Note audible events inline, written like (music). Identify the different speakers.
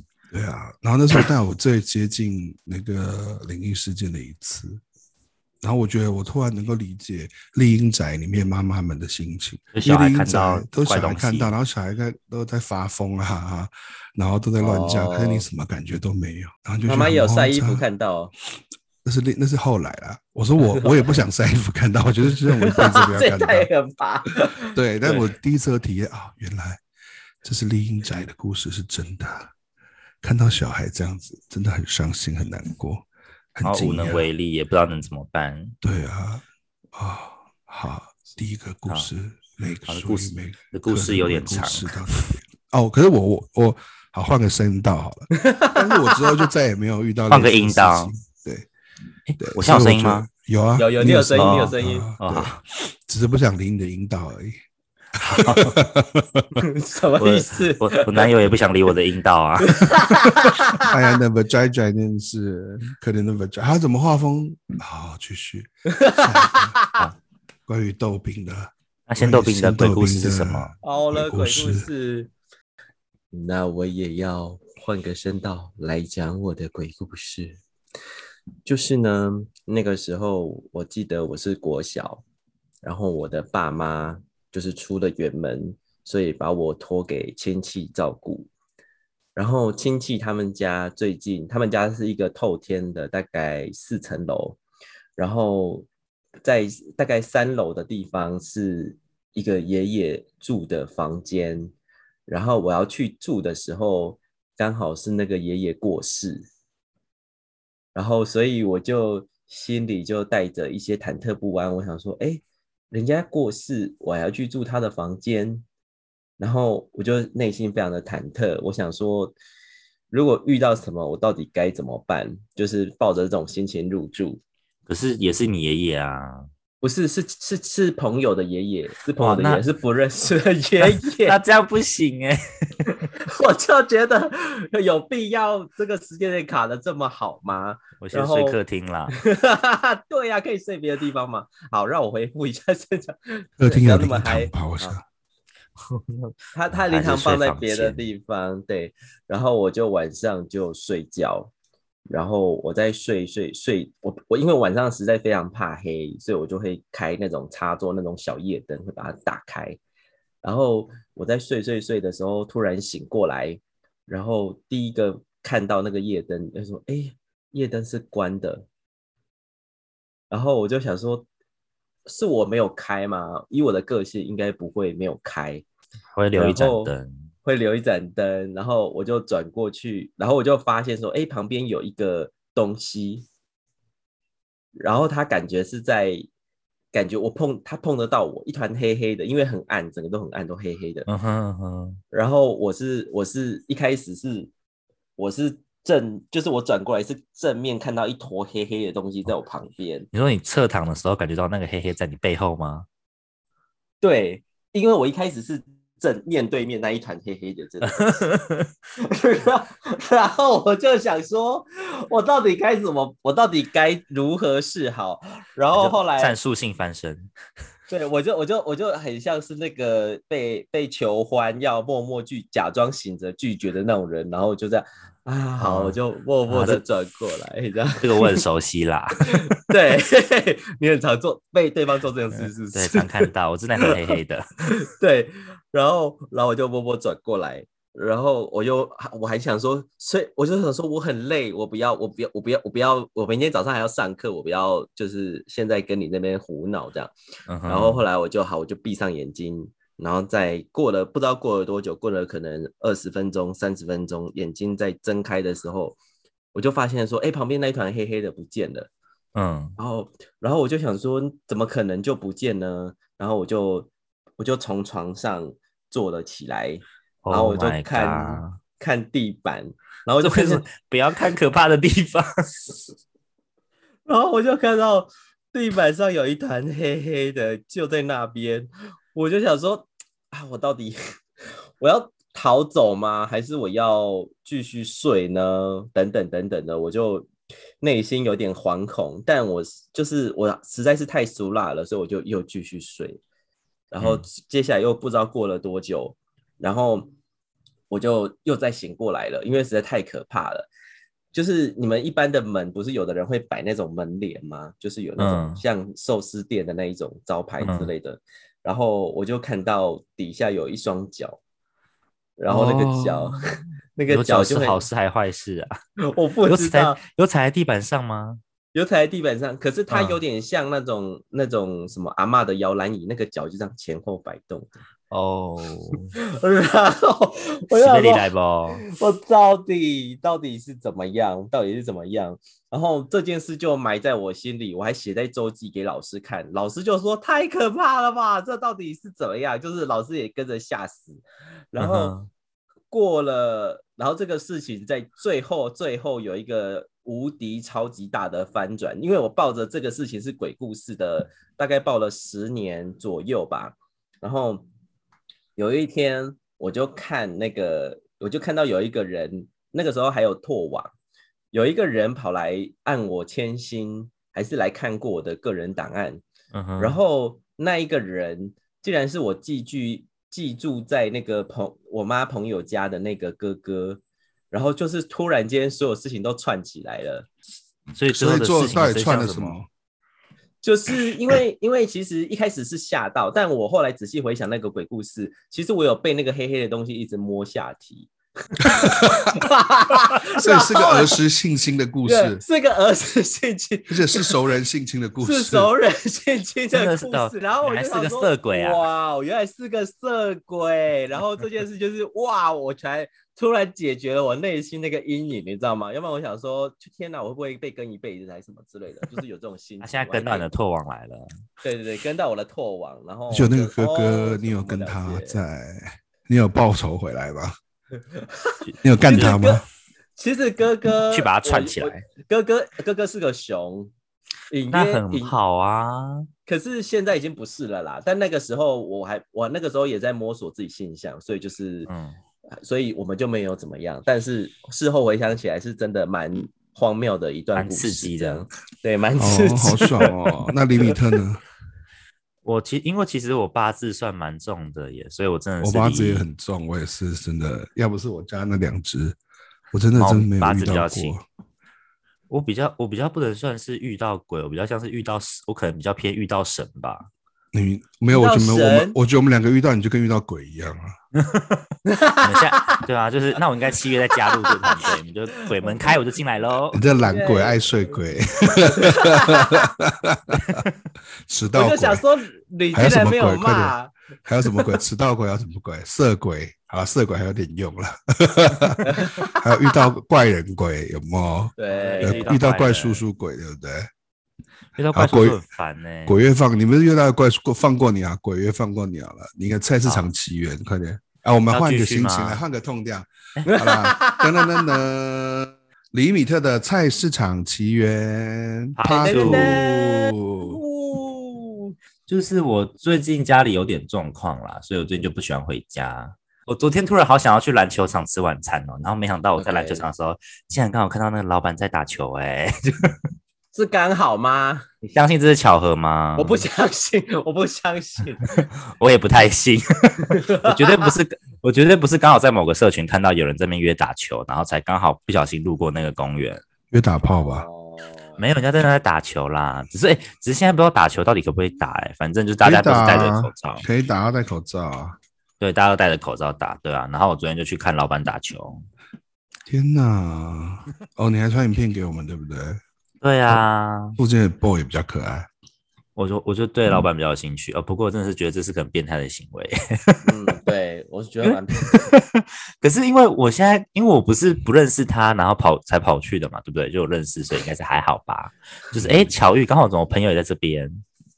Speaker 1: 对啊，然后那时候带我最接近那个灵异事件的一次，然后我觉得我突然能够理解《丽婴宅》里面妈妈们的心情，
Speaker 2: 就
Speaker 1: 因
Speaker 2: 小
Speaker 1: 为
Speaker 2: 孩
Speaker 1: 丽婴
Speaker 2: 看到
Speaker 1: 宅都小
Speaker 2: 怪
Speaker 1: 孩
Speaker 2: 东
Speaker 1: 看
Speaker 2: 西
Speaker 1: 到，然后小孩在都在发疯啊，然后都在乱叫，可是你
Speaker 3: 哦
Speaker 1: 什么感觉都没有，然后就
Speaker 3: 妈妈也有晒衣服，
Speaker 1: 到。
Speaker 3: 看到，哦
Speaker 1: 那是另那是后来啦。我说我我也不想晒衣服看到，我觉得是让我一辈子不要
Speaker 3: (laughs) 这也
Speaker 1: 看到。
Speaker 3: 太可怕。
Speaker 1: 对，但
Speaker 3: 对
Speaker 1: 我第一次有体验啊，原来这是丽英仔的故事是真的。啊看到小孩这样子，真的很伤心，很难过，很
Speaker 2: 然后
Speaker 1: 惊
Speaker 2: 无能
Speaker 1: 讶。
Speaker 2: 为力，也不知道能怎么办。
Speaker 1: 对啊，啊，好，第一个故
Speaker 2: 好
Speaker 1: 事，每
Speaker 2: 好
Speaker 1: 个
Speaker 2: 的
Speaker 1: 属
Speaker 2: 故
Speaker 1: 于
Speaker 2: 事
Speaker 1: 每个
Speaker 2: 的故
Speaker 1: 客
Speaker 2: 事
Speaker 1: 人
Speaker 2: 有
Speaker 1: 的
Speaker 2: 点
Speaker 1: 故
Speaker 2: 长
Speaker 1: 事到这边哦，可是我我我好换个声道好了，但是我之后就再也没有遇到
Speaker 2: (laughs) 换
Speaker 1: 类
Speaker 2: 个
Speaker 1: 似的
Speaker 2: 音
Speaker 1: 事
Speaker 2: 道
Speaker 1: 情。对
Speaker 2: 诶
Speaker 1: 对，
Speaker 2: (laughs) 我现在有
Speaker 1: 所
Speaker 2: 声
Speaker 1: 以
Speaker 2: 音
Speaker 1: 觉得
Speaker 2: 吗？？
Speaker 1: 有啊，
Speaker 3: 有有你有声
Speaker 2: 音你有
Speaker 1: 啊
Speaker 3: 声音
Speaker 2: 哦
Speaker 1: 啊对，只是不想理你的引导而已。
Speaker 3: (laughs) 什么意思？
Speaker 2: 我我男友也不想理我的阴道啊，
Speaker 1: 哎呀，那 Vajay 真的是可怜的 Vajay，他啊怎么画风？好，继续。
Speaker 2: (laughs)
Speaker 1: 下一个关于豆饼的，
Speaker 2: (laughs) 那仙豆冰的鬼故事是什么？
Speaker 3: 好哦了，
Speaker 1: 鬼故
Speaker 3: 鬼故
Speaker 1: 事
Speaker 3: 事。那我也要换个声道来讲我的鬼故事。就是呢，那个时候我记得我是国小，然后我的爸妈就是出了远门，所以把我托给亲戚照顾。然后亲戚他们家最近，他们家是一个透天的，大概四层楼，然后在大概三楼的地方是一个爷爷住的房间，然后我要去住的时候，刚好是那个爷爷过世，然后所以我就心里就带着一些忐忑不安，我想说，哎，人家过世，我还要去住他的房间，然后我就内心非常的忐忑，我想说，如果遇到什么，我到底该怎么办？就是抱着这种心情入住。
Speaker 2: 可是也是你爷爷啊，
Speaker 3: 不是，是是是朋友的爷爷，是朋友的
Speaker 2: 哇
Speaker 3: 爷
Speaker 2: 哦那
Speaker 3: 爷，是不认识的爷
Speaker 2: 那
Speaker 3: 爷。
Speaker 2: 这样不行哎、
Speaker 3: 我就觉得有必要这个时间点卡的这么好吗？ (laughs)
Speaker 2: 我先
Speaker 3: 然后
Speaker 2: 睡客厅
Speaker 3: (laughs)
Speaker 2: 啦。
Speaker 3: 对呀、可以睡别的地方嘛。好，让我回复一下身上。
Speaker 1: 客厅有
Speaker 3: 不要那
Speaker 1: 灵
Speaker 3: 么嗨
Speaker 1: 堂吧？我想，
Speaker 3: 他他
Speaker 2: 还
Speaker 3: 灵
Speaker 2: 是
Speaker 3: 堂
Speaker 2: 睡
Speaker 3: 放在
Speaker 2: 房
Speaker 3: 别的
Speaker 2: 间
Speaker 3: 地方，对。然后我就晚上就睡觉，然后我在睡睡睡，我我因为晚上实在非常怕黑，所以我就会开那种插座那种小夜灯，会把它打开。然后我在睡睡睡的时候突然醒过来，然后第一个看到那个夜灯，就说：“哎，夜灯是关的。”然后我就想说，是我没有开吗？以我的个性，应该不会没有开。
Speaker 2: 会留一盏
Speaker 3: 然后
Speaker 2: 灯，
Speaker 3: 会留一盏灯，然后我就转过去，然后我就发现说，哎，旁边有一个东西，然后他感觉是在，感觉我碰他碰得到我，一团黑黑的，因为很暗，整个都很暗，都黑黑的。
Speaker 2: 嗯哼嗯哼，
Speaker 3: 然后我是我是一开始是我是正，就是我转过来是正面看到一坨黑黑的东西在我旁边，
Speaker 2: 你说你侧躺的时候感觉到那个黑黑在你背后吗？
Speaker 3: 对，因为我一开始是正面对面那一团黑黑的这里。 (laughs) 然后我就想说，我到底该怎么，我到底该如何是好？然哦后后
Speaker 2: 战
Speaker 3: 来，
Speaker 2: 术性翻身，
Speaker 3: 对我就我就我就很像是那个被被求欢要默默拒假装醒着拒绝的那种人，然后就这样啊，好，我
Speaker 2: 啊
Speaker 3: 就默默
Speaker 2: 啊
Speaker 3: 的
Speaker 2: 这
Speaker 3: 转过来，这样。
Speaker 2: 这个我很熟悉啦，
Speaker 3: 对， (laughs) 你很常做被对方做这种事， (laughs) 是不
Speaker 2: 对，
Speaker 3: 是？ (laughs)
Speaker 2: 常看到，我真的很黑黑的，
Speaker 3: 对，然后然后我就默默转过来，然后我又我还想说，所以我就想说我很累，我不要，我不要，我不要，我不要，我明天早上还要上课，我不要就是现在跟你那边胡闹这样。
Speaker 2: 嗯哼，
Speaker 3: 然后后来我就好，我就闭上眼睛，然后再过了不知道过了多久，过了可能二十分钟、三十分钟，眼睛再睁开的时候，我就发现说，哎，旁边那一团黑黑的不见了。
Speaker 2: 嗯，
Speaker 3: 然后，然后我就想说，怎么可能就不见呢？然后我就我就从床上坐了起来，然后
Speaker 2: Oh
Speaker 3: 我就
Speaker 2: my
Speaker 3: 看、
Speaker 2: God
Speaker 3: 看地板，然后我
Speaker 2: 这
Speaker 3: 就 (laughs) 看
Speaker 2: 会
Speaker 3: 见
Speaker 2: 是， (laughs) 不要看可怕的地
Speaker 3: (laughs)
Speaker 2: 方，
Speaker 3: 然后我就看到地板上有一团黑黑的，就在那边。我就想说，啊，我到底 (laughs) 我要逃走吗？还是我要继续睡呢？等等等等的，我就内心有点惶恐，但我是就是我实在是太俗辣了，所以我就又继续睡。然后
Speaker 2: 嗯
Speaker 3: 接下来又不知道过了多久，然后我就又再醒过来了，因为实在太可怕了。就是你们一般的门，不是有的人会摆那种门帘吗？就是有那种
Speaker 2: 嗯
Speaker 3: 像寿司店的那一种招牌之
Speaker 2: 嗯
Speaker 3: 类的。然后我就看到底下有一双脚，然后那个脚，
Speaker 2: 哦
Speaker 3: 那
Speaker 2: 有
Speaker 3: 个
Speaker 2: 脚
Speaker 3: 脚就是会，
Speaker 2: 好事还是坏事啊？
Speaker 3: 我不
Speaker 2: 有
Speaker 3: 知
Speaker 2: 踩
Speaker 3: 道，
Speaker 2: 有踩在地板上吗？
Speaker 3: 有踩在地板上，可是它
Speaker 2: 嗯
Speaker 3: 有点像那种、那种什么阿嬷的摇篮椅，那个脚就这样前后摆动的。 (laughs)
Speaker 2: 哦，
Speaker 3: 然后我
Speaker 2: 是被
Speaker 3: 啊就想
Speaker 2: 你
Speaker 3: 说
Speaker 2: 来吧。
Speaker 3: (laughs) 我到底到底是怎么样？到底是怎么样？然后这件事就埋在我心里，我还写在周记给老师看，老师就说太可怕了吧，这到底是怎么样？就是老师也跟着吓死。然
Speaker 2: 嗯
Speaker 3: 后
Speaker 2: 哼
Speaker 3: 过了，然后这个事情在最后最后有一个无敌超级大的翻转，因为我抱着这个事情是鬼故事的，大概抱了十年左右吧。然后有一天我就看那个，我就看到有一个人，那个时候还有拓网，有一个人跑来按我签心，还是来看过我的个人档案，
Speaker 2: 嗯哼，
Speaker 3: 然后那一个人竟然是我寄居寄住在那个朋我妈朋友家的那个哥哥，然后就是突然间所有事情都串起来了。
Speaker 2: 所以
Speaker 1: 所
Speaker 2: 最后
Speaker 1: 以
Speaker 2: 的
Speaker 1: 做
Speaker 2: 事情
Speaker 1: 到底
Speaker 2: 是
Speaker 1: 串
Speaker 2: 像
Speaker 1: 了
Speaker 2: 什
Speaker 1: 什
Speaker 2: 么？
Speaker 1: 么？
Speaker 3: 就是因为因为其实一开始是吓到，但我后来仔细回想那个鬼故事，其实我有被那个黑黑的东西一直摸下体。
Speaker 1: 所以是
Speaker 3: (laughs)
Speaker 1: 个儿时性侵的 (laughs) 故事，
Speaker 3: 对，是个儿时性侵，
Speaker 1: 而且是熟人性侵的故事。
Speaker 3: 是熟人性侵
Speaker 2: 真
Speaker 3: 的
Speaker 2: 的是
Speaker 3: 故
Speaker 2: 的
Speaker 3: 事。然后我
Speaker 2: 原来
Speaker 3: 就
Speaker 2: 是
Speaker 3: 想
Speaker 2: 个
Speaker 3: 说
Speaker 2: 色鬼啊
Speaker 3: 哇，哦原来是个色鬼。然后这件事就是哇，我才突然解决了我内心那个阴影，你知道吗？要不然我想说，天哪，我会不会被跟一辈子还是什么之类的？就是有这种心情。
Speaker 2: 他现在
Speaker 3: 我还
Speaker 2: 跟到
Speaker 3: 可以
Speaker 2: 你的拓网来了，
Speaker 3: 对对对，跟到我的拓网，然后
Speaker 1: 就那个
Speaker 3: 我
Speaker 1: 哥哥，
Speaker 3: 哦
Speaker 1: 你有跟
Speaker 3: 怎么了
Speaker 1: 他
Speaker 3: 解
Speaker 1: 在，你有报仇回来
Speaker 2: (laughs)
Speaker 1: 吧？你有干他
Speaker 3: 这个
Speaker 1: 吗？
Speaker 3: 其实哥哥
Speaker 2: 去把它串
Speaker 3: 呃我
Speaker 2: 起
Speaker 3: 我
Speaker 2: 来
Speaker 3: 哥哥哥哥是个熊，隐
Speaker 2: 那
Speaker 3: 约
Speaker 2: 很
Speaker 3: 隐
Speaker 2: 好啊。
Speaker 3: 可是现在已经不是了啦。但那个时候我还我那个时候也在摸索自己性向，所以就是
Speaker 2: 嗯，
Speaker 3: 所以我们就没有怎么样。但是事后回想起来，是真的蛮荒谬的一段
Speaker 2: 蛮
Speaker 3: 故事，
Speaker 2: 刺激
Speaker 3: 这
Speaker 2: 的
Speaker 3: 样对，蛮刺
Speaker 1: 哦，好
Speaker 3: 激。
Speaker 1: 爽
Speaker 2: (laughs)
Speaker 1: 哦！那李米特呢？
Speaker 2: 我其因为其实我八字算蛮重的耶，所以我真的是
Speaker 1: 我八
Speaker 2: 离
Speaker 1: 字也很重，我也是真的，要不是我家那两只，我真的
Speaker 2: 猫
Speaker 1: 真没有
Speaker 2: 八
Speaker 1: 遇
Speaker 2: 字比
Speaker 1: 到
Speaker 2: 较轻
Speaker 1: 过。
Speaker 2: 我比较我比较不能算是遇到鬼，我比较像是遇到神我可能比较偏遇到神吧。
Speaker 1: 你没有，
Speaker 3: 遇
Speaker 1: 我
Speaker 3: 到
Speaker 1: 觉得我们
Speaker 3: 神，
Speaker 1: 我觉得我们两个遇到你就跟遇到鬼一样啊！
Speaker 2: 可能下对啊，就是那我应该七月再加入这个团队，你就鬼门开我就进来喽
Speaker 1: 你。这懒鬼、
Speaker 3: 对
Speaker 1: 爱睡鬼、迟
Speaker 3: 我
Speaker 1: 到
Speaker 3: 就
Speaker 1: 鬼，
Speaker 3: 想说，你
Speaker 1: 还有
Speaker 3: 竟
Speaker 1: 什
Speaker 3: 然
Speaker 1: 么
Speaker 3: 没有
Speaker 1: 鬼快点
Speaker 3: 骂，
Speaker 1: 还有什么鬼？迟到鬼，还有什么鬼？色鬼，好了，色鬼还有点用了。还有遇到怪人鬼，有没有？
Speaker 2: 有
Speaker 1: 呃
Speaker 3: 对
Speaker 2: 遇，
Speaker 1: 遇到
Speaker 2: 到怪
Speaker 1: 怪
Speaker 2: 人嗯
Speaker 1: 叔叔鬼，对不对？
Speaker 2: 遇到
Speaker 1: 好
Speaker 2: 怪叔
Speaker 1: 鬼
Speaker 2: 叔很烦呢、
Speaker 1: 鬼月放，你们遇到怪叔过放过你啊，鬼月放过你好了。你个菜市场奇缘，快点啊！我们
Speaker 2: 要
Speaker 1: 换
Speaker 2: 继
Speaker 1: 个
Speaker 2: 续
Speaker 1: 心情
Speaker 2: 吗
Speaker 1: 来，换个痛调，好啦，噔噔噔噔，李米特的菜市场奇缘
Speaker 2: 好
Speaker 1: Part
Speaker 2: 噔噔
Speaker 1: Two，
Speaker 3: 呜
Speaker 2: 就是我最近家里有点状况啦，所以我最近就不喜欢回家。我昨天突然好想要去篮球场吃晚餐哦，然后没想到我在
Speaker 3: OK
Speaker 2: 篮球场的时候，竟然刚好看到那个老板在打球、欸，哎， (laughs)
Speaker 3: 是刚好吗？
Speaker 2: 你相信这是巧合吗？
Speaker 1: 啊
Speaker 3: 我不相信， (laughs) 我不相信。
Speaker 1: (laughs)
Speaker 2: 我也不太
Speaker 3: (laughs)
Speaker 2: 信，我绝对不是，我绝对不是刚好在某个社群看到有人在那边约打球，然后才刚好不小心路过那个公园。
Speaker 1: 约打炮吧。
Speaker 3: 哦，
Speaker 2: 没有，人家在那在打球啦，只是、欸、只是现在不知道打球到底可不可以打、欸，反正就是大家都是戴着
Speaker 3: 啊
Speaker 2: 口罩，
Speaker 1: 可以打，要戴口罩啊！
Speaker 2: 对，大家都戴着口罩打，对啊。然后我昨天就去看老板打球，
Speaker 1: 天哪！哦，你还传影片给我们，对不对？
Speaker 2: 对啊，
Speaker 1: 附近的 boy 也比较可爱。
Speaker 2: 我就我就对
Speaker 1: 嗯
Speaker 2: 老板比较有兴趣，呃、不过我真的是觉得这是个很变态的行为。 (laughs)
Speaker 3: 嗯，对，我是觉得蛮
Speaker 2: 可是因为我现在，因为我不是不认识他，然后跑才跑去的嘛，对不对？就有认识，所以应该是还好吧。就是
Speaker 1: 嗯
Speaker 2: 哎、欸巧遇，刚好我朋友也在这边，